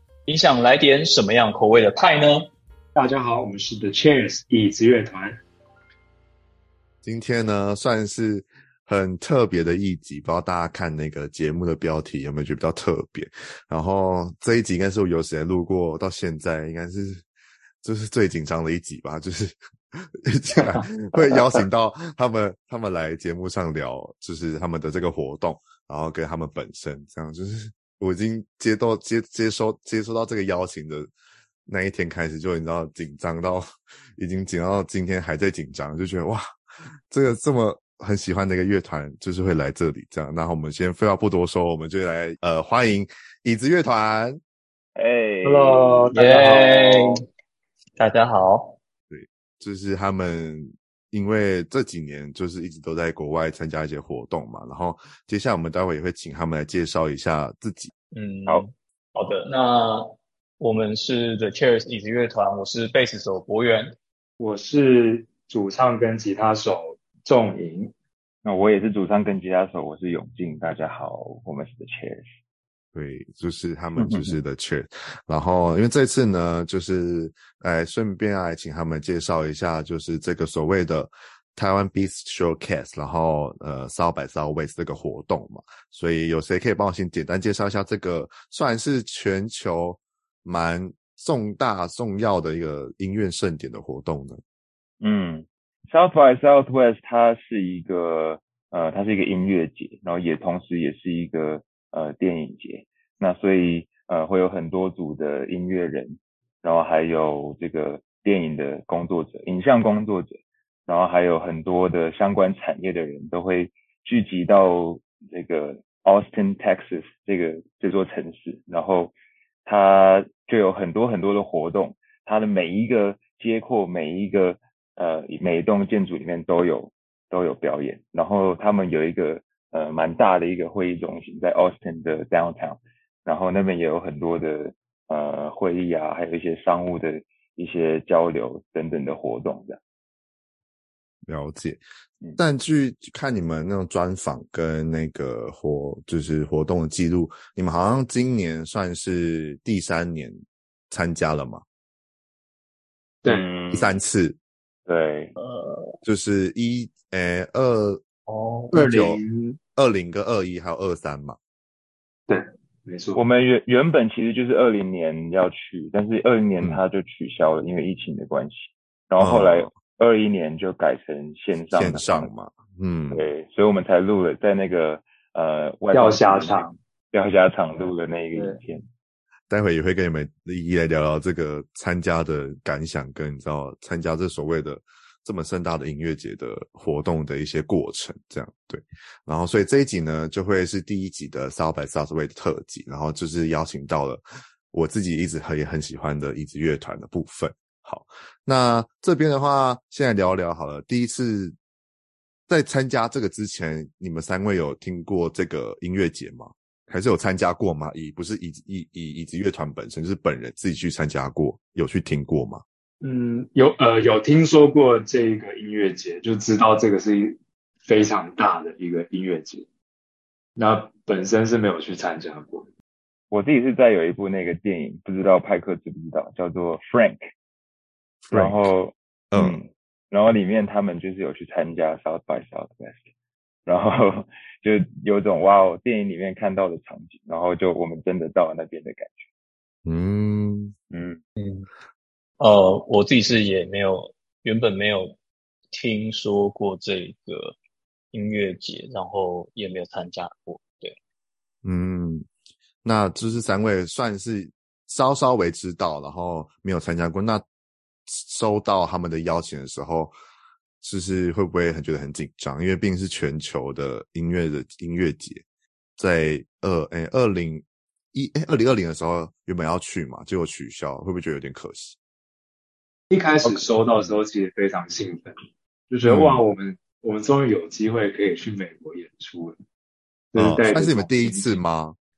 你想来点什么样口味的派呢？大家好，我们是 The Chairs 椅子乐团。今天呢，算是很特别的一集，不知道大家看那个节目的标题有没有觉得比较特别？然后这一集应该是我有史以来录过到现在，应该是 就是最紧张的一集吧，就是。竟然会邀请到他们，他们来节目上聊，就是他们的这个活动，然后跟他们本身这样，就是我已经接到接接收接收到这个邀请的那一天开始，就你知道紧张到已经紧张到今天还在紧张，就觉得哇，这个这么很喜欢的一个乐团，就是会来这里这样。然后我们先废话不多说，我们就来呃欢迎椅子乐团。哎，Hello，大家好大家好。就是他们，因为这几年就是一直都在国外参加一些活动嘛，然后接下来我们待会也会请他们来介绍一下自己。嗯，好好的，那我们是 The Chairs 椅子乐团，我是贝斯手博源，我是主唱跟吉他手仲莹，那我也是主唱跟吉他手，我是永进，大家好，我们是 The Chairs。对，就是他们就是 The Chairs，然后因为这次呢，就是哎顺便来请他们介绍一下，就是这个所谓的台湾 Beats Showcase，然后呃 South by Southwest 这个活动嘛，所以有谁可以帮我先简单介绍一下这个算是全球蛮重大重要的一个音乐盛典的活动呢？嗯，South by Southwest 它是一个呃，它是一个音乐节，然后也同时也是一个。呃，电影节，那所以呃会有很多组的音乐人，然后还有这个电影的工作者、影像工作者，然后还有很多的相关产业的人都会聚集到这个 Austin, Texas 这个这座城市，然后它就有很多很多的活动，它的每一个街廓、每一个呃每一栋建筑里面都有都有表演，然后他们有一个。呃，蛮大的一个会议中心在 Austin 的 Downtown，然后那边也有很多的呃会议啊，还有一些商务的一些交流等等的活动这样。了解，但据看你们那种专访跟那个活就是活动的记录，你们好像今年算是第三年参加了吗？对，第三次。对，呃，就是一呃二。哦，二零二零跟二一还有二三嘛？对，没错。我们原原本其实就是二零年要去，但是二零年它就取消了，嗯、因为疫情的关系。然后后来二一年就改成线上线上嘛，嗯，对，所以我们才录了在那个呃外钓虾场钓虾场录的那一个影片。待会也会跟你们一一来聊聊这个参加的感想，跟你知道参加这所谓的。这么盛大的音乐节的活动的一些过程，这样对，然后所以这一集呢就会是第一集的 South by Southwest 特辑，然后就是邀请到了我自己一直很也很喜欢的椅子乐团的部分。好，那这边的话，现在聊聊好了。第一次在参加这个之前，你们三位有听过这个音乐节吗？还是有参加过吗？以不是以以以椅子乐团本身，就是本人自己去参加过，有去听过吗？嗯，有呃有听说过这个音乐节，就知道这个是一非常大的一个音乐节。那本身是没有去参加过。我自己是在有一部那个电影，不知道派克知不知道，叫做 Frank。Frank。然后嗯，嗯，然后里面他们就是有去参加 South by Southwest，然后 就有种哇哦，电影里面看到的场景，然后就我们真的到了那边的感觉。嗯嗯嗯。呃，我自己是也没有，原本没有听说过这个音乐节，然后也没有参加过。对，嗯，那就是三位算是稍稍微知道，然后没有参加过。那收到他们的邀请的时候，就是会不会很觉得很紧张？因为毕竟是全球的音乐的音乐节，在二诶二零一诶二零二零的时候原本要去嘛，结果取消，会不会觉得有点可惜？一开始收到的时候，其实非常兴奋，就觉得哇，我们我们终于有机会可以去美国演出了。哦，那是你们第一次吗？